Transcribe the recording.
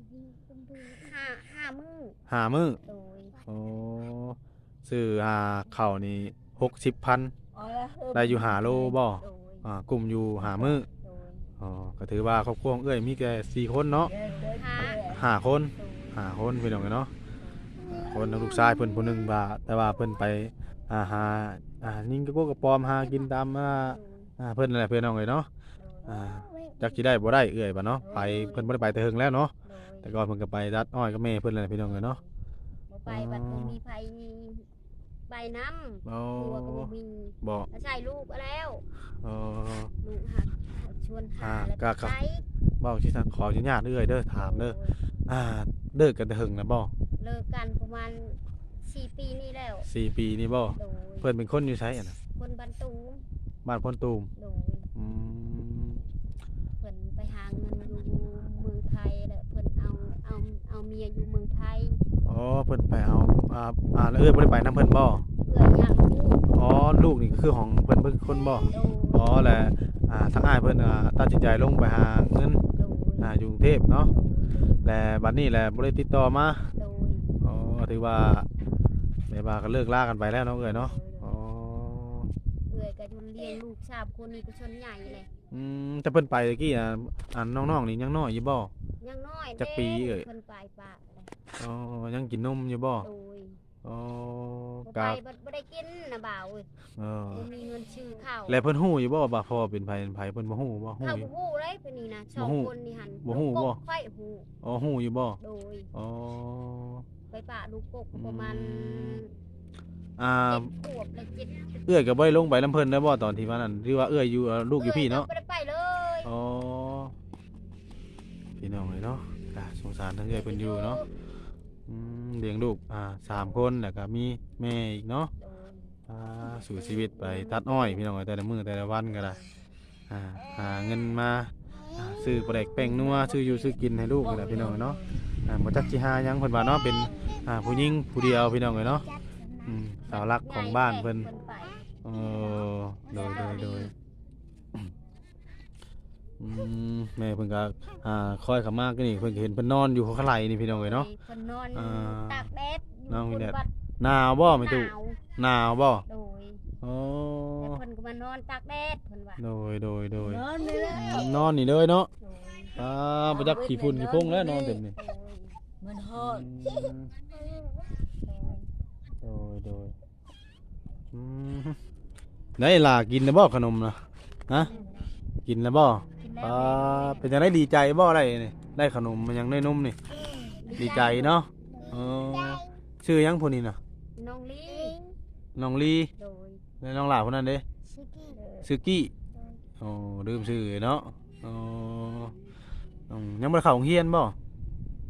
ห้าห้ามื้อหามือโดยโอ้ซื้อหาข้าวนี่หกสิบพันเอาละเได้อยู่หาโลบ่โดยอ่ากลุ่มอยู่หามือโดยอ๋อก็ถือว่าครอบครัวของเอ้ยมีแค่สี่คนเนาะห้าห้าคนโดย ห้าคนพี่น้องเอ้ยเนาะคนลูกชายเพิ่นผู้หนึงว่าแต่ว่าเพิ่นไป อ่าหาอ่านิ่งกระโกกกระปอมหากินตามอ่าอ่าเพิ่นนั่นแหละเพิ่นน้องเอ้ยเนาะอ่าจักสิได้บ่ได้เอ้ยบัดเนาะไปเพิ่นบ่ได้ไปแต่เฮิงแล้วเนาะโดยแต่ก่อนเพิ่นก็ไปรัดอ้อยกับแม่เพิ่นนั่นแหละพี่น้องเอ้ยเนาะบ่ไปบัดบ่มีไผไปน้ำโอ้ตัวก็บ่มีบ่แล้วใช่ลูกก็แล้วเออลูกหักชวนหาอ่าแล้วก็ก็ก็ไปเบ้าชิซันขออนุญาตเอ้ยเด้อถามเด้ออ่าเลิกกันแต่หึงนะบ่เลิกกันประมาณ 4ปีนี่แล้วสี่ปีนี่บ่โดยเพิ่นเป็นคนอยู่ไสอะนะคนบันตูมบ้านพ้นตูมโดยอืมเพิ่นไปหาเงินอยู่เมืองไทยแล้วเพิ่นเอาเอาเอาเมียอยู่เมืองไทยอ๋อเพิ่นไปเอาอ่าอ่าแล้วเอ้ยบ่ได้ไปนํเพิ่นบ่เพื่ออยากลูกอ๋อลูกนี่ก็คือของเพิ่นเพิ่นคนบ่โดยอ๋อแหละอ่าทางอ้ายเพิ่นอ่าตัดสินใจลงไปหาเงินโดยอ่าอยู่กรุงเทพเนาะและบัดนี้แหละบ่ได้ติดต่อมาโดย อ๋อถือว่า แม่ว่าก็เลิกลากันไปแล้วเนาะเอ้ยเนาะอ๋อเพื่อก็จนเลี้ยงลูกสามคนนี่ก็ชนใหญ่เลยอืมแต่เพิ่นไปตะกี้อะอ่าน้องๆนี่ยังน้อยอยู่บ่ ยังน้อยจักปีเอ่ยเพิ่นไปปากเลยอ๋อยังกินนมอยู่บ่โดยอ๋อบ่กะไปบ่บ่ได้กินนะบ่าวเอ้ยเออบ่มีเงินซื้อข้าวแล้วเพิ่นฮู้อยู่บ่ว่าพ่อเป็นไผเป็นไผเพิ่นบ่ฮู้บ่ฮู้ข้าวอยู่ บ่ฮู้เลยเพิ่นนี่นะสบ่องฮู้คนนี่หั่นบ่ฮู้ลูกกบ่กค่อยฮู้อ๋อฮู้อยู่บ่ โดยอ๋อ ไปปะลูกกกประมาณอืมอ่าเจ็ดขวบและเจ็ดเอื้อยก็บ่ได้ลงไปนํเพิ่นเด้อบ่ตอนที่ว่านั้นหรือว่าเอื้อยอยู่เอ่อลูกอยู่พี่เนาะบ่ได้ไปเลยอ๋อ พี่น้องเลยเนาะอะสงสารทั้งเอื้อยเพิ่นอยู่เนาะอืมเลี้ยงลูกอ่าสามคนแล้วก็มีแม่อีกเนาะ โดยอ่าสู่ชีวิตไปตัดอ้อยพี่น้องเอ้ยแต่ละมื้อแต่ละวันก็ได้อ่าหาเงินมาอ่าซื้อปลาแดกแป้งนัวซื้ออยู่ซื้อกินให้ลูกนี่แหละพี่น้องเนาะอ่าบ่จักสิหาหยังเพิ่นว่าเนาะเป็น อ่าผู้หญิงผู้เดียวพี่น้องเอ้ยเนาะอืมสาวรักของบ้านเพิ่นเพิ่นไปเออโดยโดยโดยอืมแม่เพิ่นก็อ่าคอยเข้ามาก็นี่เพิ่นก็เห็นเพิ่นนอนอยู่ข้างไหลนี่พี่น้องเอ้ยเนาะ เพิ่นนอนอ่าตากแดดนอนมีแดดคนวัหนาวบ่แม่ตู่หนาวหนาวบ่โดยโอ้แต่เพิ่นก็มานอนตากแดดเพิ่นว่าโดยโดยโดยนอนนี่แหละอืมนอนนี่เลยเนาะโดยอ่าบ่จักขี้ฝุ่นขี้พงแล้วนอนเต็มนี่โดยมันฮอดโด ยโดยอืมได้ล่ะกินแล้วบ่ขนมนะฮะกินแล้วบ่กินแล้วอ่าเป็นจังไดดีใจบ่ได้นี่ได้ขนมมันยังได้นมนี่ ดีใจเนาะเออชื่อหยังพุ่นนี่น่ะน้องลีน้องลีโดยและน้องหลาพุ่นนั้นเด้ชิคกี้ซึกี้โอ้ลืมชื่อเนาะอ๋ออืมยังบ่ได้เข้าโรงเรียนบ่